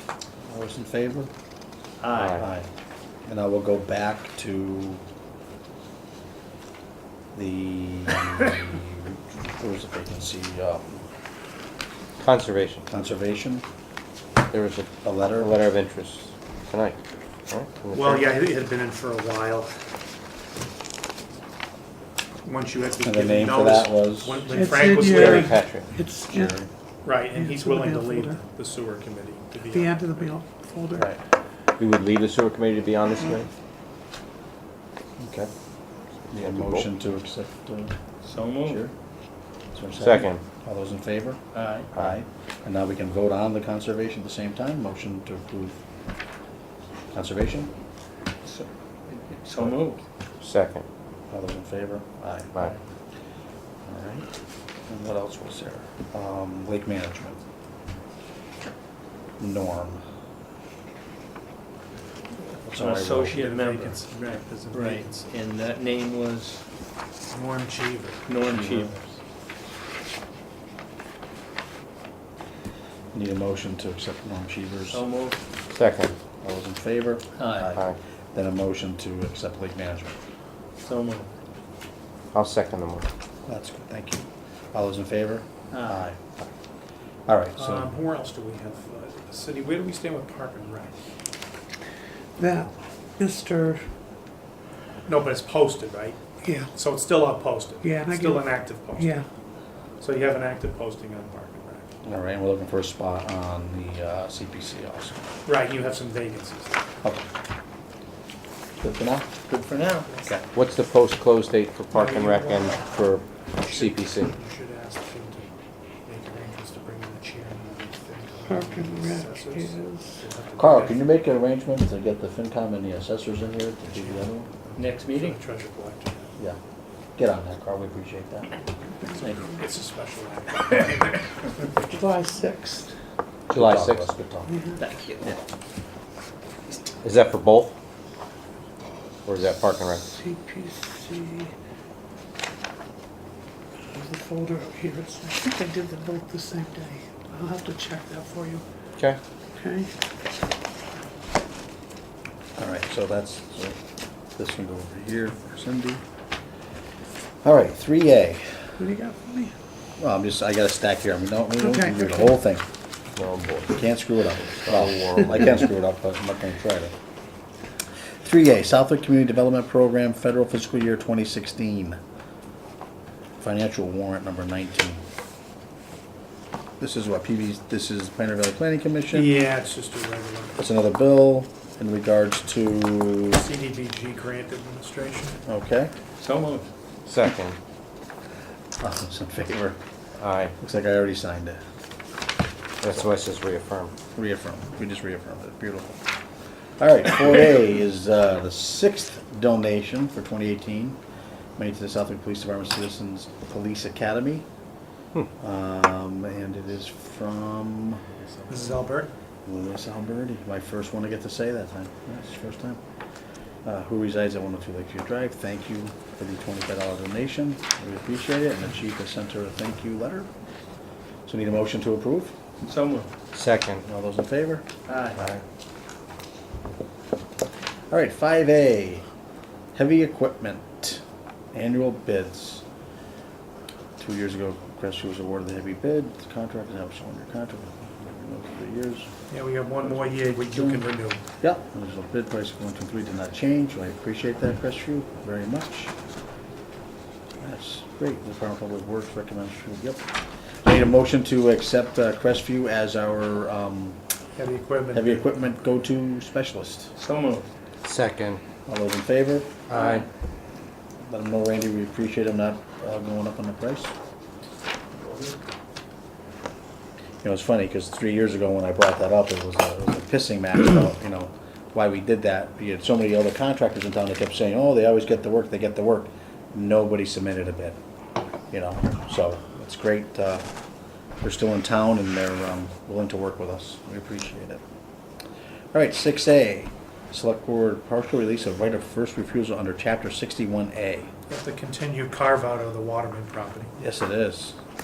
All those in favor? Aye. And I will go back to the, what was the vacancy, uh, Conservation, conservation, there was a a a letter? letter of interest tonight. right? From the Well, chair. yeah, it had been in for a while. Once you had been And the given name for that was? notice. When when It's Frank in was your- Jerry leaving, Patrick. It's at right, and Yeah, he's it's in the willing to mail leave folder. the sewer committee to be. the on. end of the mail folder. Right, We would leave the sewer committee to be on this committee? Okay. need a motion to accept, uh, So chair? moved. Is there a Second. All those in favor? Aye. Aye. And now we can vote on the conservation at the same time, motion to approve conservation, So- So moved. Second. all those in favor? Aye. Aye. All right, and what else was there? Um, lake management. Norm. That's all I An wrote. associate member. Vacancy, Right, there's a Right, vacancy. and that name was Norm Cheever. Norm Cheever. Need a motion to accept Norm Cheever's. So moved. Second. All those in favor? Aye. Aye. Then a motion to accept lake management. So moved. I'll second the motion. That's good, thank you. All those in favor? Aye. All right, Um, so, where else do we have, uh, the city, where do we stand with Park and Rec? That, Mr., No, but it's posted, right? yeah, So it's still up posted? Yeah, and I It's Still give- an active posting? yeah, So you have an active posting on Park and Rec? all right, and we're looking for a spot on the uh, CPC also. Right, you have some vacancies. Okay. Good for now? Good for now. Okay. What's the post-close date for Park and Rec and for CPC? You should ask him to make arrangements to bring in the chair and everything. Park and Rec Assessors. is, We'll have to- Carl, can you make an arrangement to get the FinCom and the assessors in here to do the other one? Next For the meeting? treasure collector. Yeah. Get on that, Carl, we appreciate that. Thank you. It's a special act. July 6th. July Good talk, 6th. Russ, Good talk. Thank you. Is that for both? Or is that Park and Rec? CPC. There's the folder up here. It's- I think I did them both the same day. I'll have to check that for you, Okay. okay? All right, so that's, so this can go over here for Cindy. All right, three A. What do you got for me? Well, I'm just, I got a stack here, I'm not, we don't Okay, do the okay. whole thing. Oh, boy. Can't screw it up. Oh, world. Well, I can screw it up, but I'm not gonna try to. Three A, Southwick Community Development Program, federal fiscal year twenty sixteen. Financial warrant number nineteen. This is what PB, this is Pioneer Valley Planning Commission. Yeah, it's just a regular It's another bill in regards to, CDBG grant administration. okay, So moved. Second. all those Oh, in favor? Aye. Looks like I already signed it. That's why it says reaffirm. Reaffirm, we just reaffirmed it, beautiful. All right, four A is uh, the sixth donation for twenty eighteen, made to the Southwick Police Department Citizens Police Academy. Um, and it is from Mrs. Albert? Louis Alberti, my first one to get to say that time, that's his first time. Uh, who resides at one oh two Lakeview Drive, thank you for the twenty-five dollar donation, we appreciate it, and the chief has sent her a thank you letter. So need a motion to approve, So moved. Second. all those in favor? Aye. All right, five A, heavy equipment, annual bids. Two years ago, Crestview was awarded the heavy bid, the contract is now still under contract, for three years. Yeah, we have one more year we you can renew. Yep, there's a bid price of one, two, three, did not change, so I appreciate that, Crestview, very much. That's great, the Department of Public Works recommends, yep. Need a motion to accept uh, Crestview as our um, Heavy equipment. heavy equipment go-to specialist. So moved. Second. All those in favor? Aye. Let them know, Randy, we appreciate them not uh, going up on the price. You know, it's funny, because three years ago when I brought that up, it was a it was a pissing match about, you know, why we did that. You had so many other contractors in town that kept saying, oh, they always get the work, they get the work. Nobody submitted a bid, you know, so it's great. uh, They're still in town and they're um, willing to work with us. We appreciate it. All right, six A, select board partial release of right of first refusal under chapter sixty-one A. That's the continued carve-out of the Waterman property. Yes, it is.